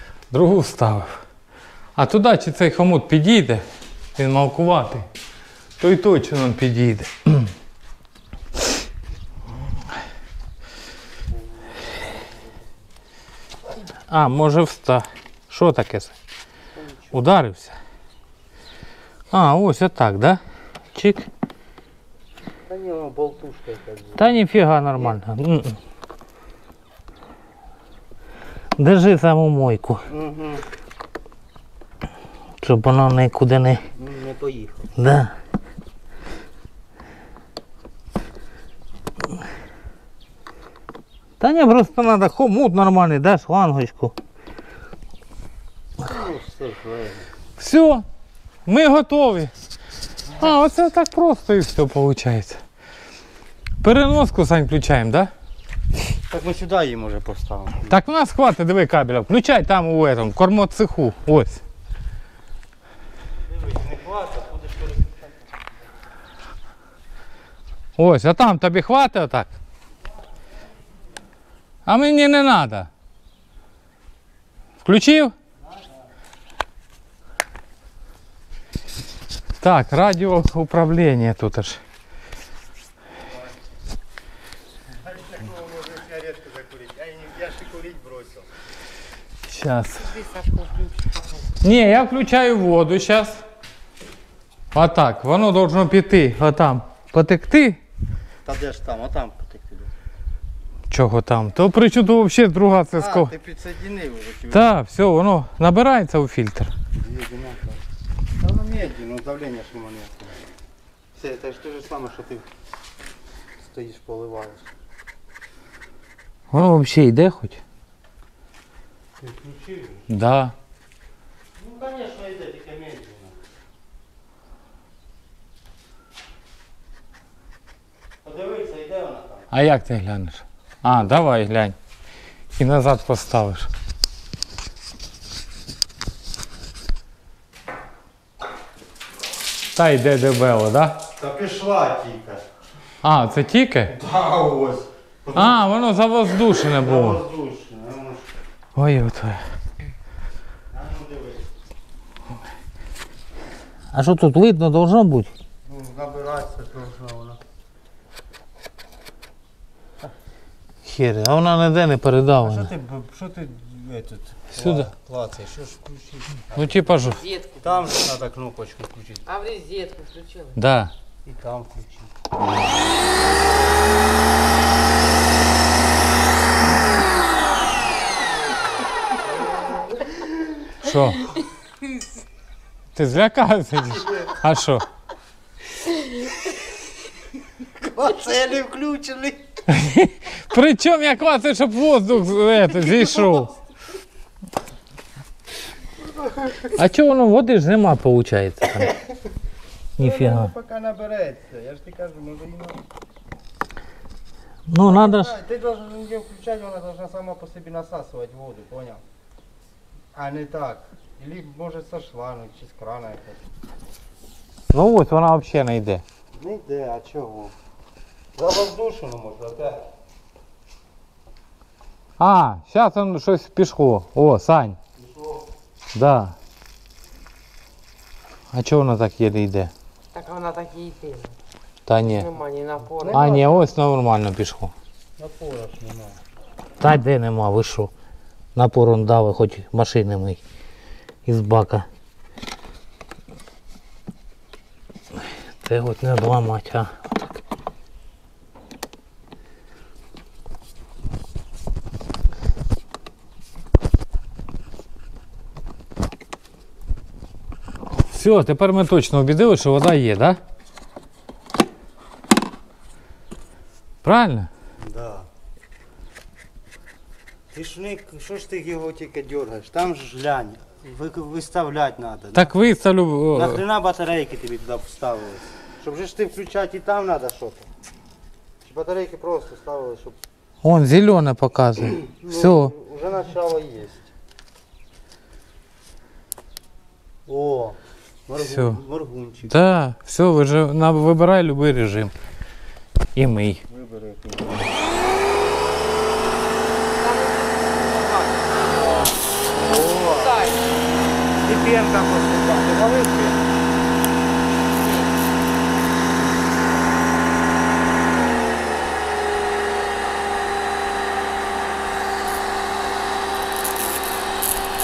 Другу вставив. А туди чи цей хомут підійде, він малкуватий, то й точно він підійде. А, може вста. Що таке? це? Ударився. А, ось отак, да? Чик. Та ні, воно болтушка якась. була. Та ніфіга нормально. М-м. Держи саму мойку, Угу. щоб воно нікуди не. Не поїхав. Да. Та ні, просто треба хомут нормальний, да, шлангочку. Ну, все. Все, ми готові. А, оце так просто і все виходить. Переноску Сань включаємо, так? Да? Так ми сюди її може поставимо. Так у нас хватить, диви кабеля. Включай там у этом, кормоцеху. Ось. Дивись, не хватить, будеш переключати. Ось, а там тобі хватить отак. А мені не треба. Включив? Так, радіоуправління тут аж. Сигаретку закурити. Я, я ж і курити бросив. Сейчас. Ні, я включаю воду зараз. Отак, воно должно піти. Отам. Потекти. Та де ж там, а там потекти. Чого там? То причуду взагалі друга А, циско. ти підсоединив вже. Так, все, воно набирається у фільтр. Та воно медленно, давлення ж нема ніякого. Все, це ж те ж саме, що ти стоїш поливаєш. Воно взагалі йде хоч? Ти включив? Да. Ну, звісно, йде, тільки медленно. Подивися, йде вона там. А як ти глянеш? А, давай глянь. І назад поставиш. Та йде дебело, да? Та пішла тільки. А, це тільки? Та ось. А, воно завоздушене було. Ж. Ой, от. А що тут видно должно бути? Ну, забиратися должно вона. Хер, а вона ніде не передала. Що ти, що ти этот, Сюди? клацаєш? Що ж включити? Ну типа ж. Там же треба кнопочку включити. А в розетку включила. Да. І там включити. Що? Ти злякався? А що? Оце включили. При Причому я клацаю, щоб воздух это, зійшов. А чого воно води ж нема, виходить? там? Ніфіга. Поки ну, набереться, я ж ти кажу, може і. Ну, треба ж. Ти должен її включати, вона должна сама по собі насасувати воду, поняв? А не так. Или може со шлангу, чи з крана якось. Ну ось вона взагалі не йде. Не йде, а чого? За воздушину може, опять. А, зараз он щось пішло. О, Сань. Пішло. Да. А чого воно так єле йде? Так вона так і йде. Та ні. Нема ні напору. А, ні, ось нормально пішло. Напора ж нема. Та де нема, ви що? Напором дави, хоч машини мий. Із бака. Це от не зламать, а. Все, тепер ми точно убідили, що вода є, так? Да? Правильно? Ти ж не, що ж ти його тільки дергаєш? Там ж глянь, ви, виставляти треба. Так виставлю. Нахрена батарейки тобі туди вставили? Щоб же ж ти включати і там треба щось. Чи батарейки просто ставили, щоб... Он зеленое показывает. Ну, Все. Уже начало є. О, моргун, Всё. моргунчик. Да, все, вже на, вибирай любой режим. І мий. Вибери який. klientom på Sydbanketorget.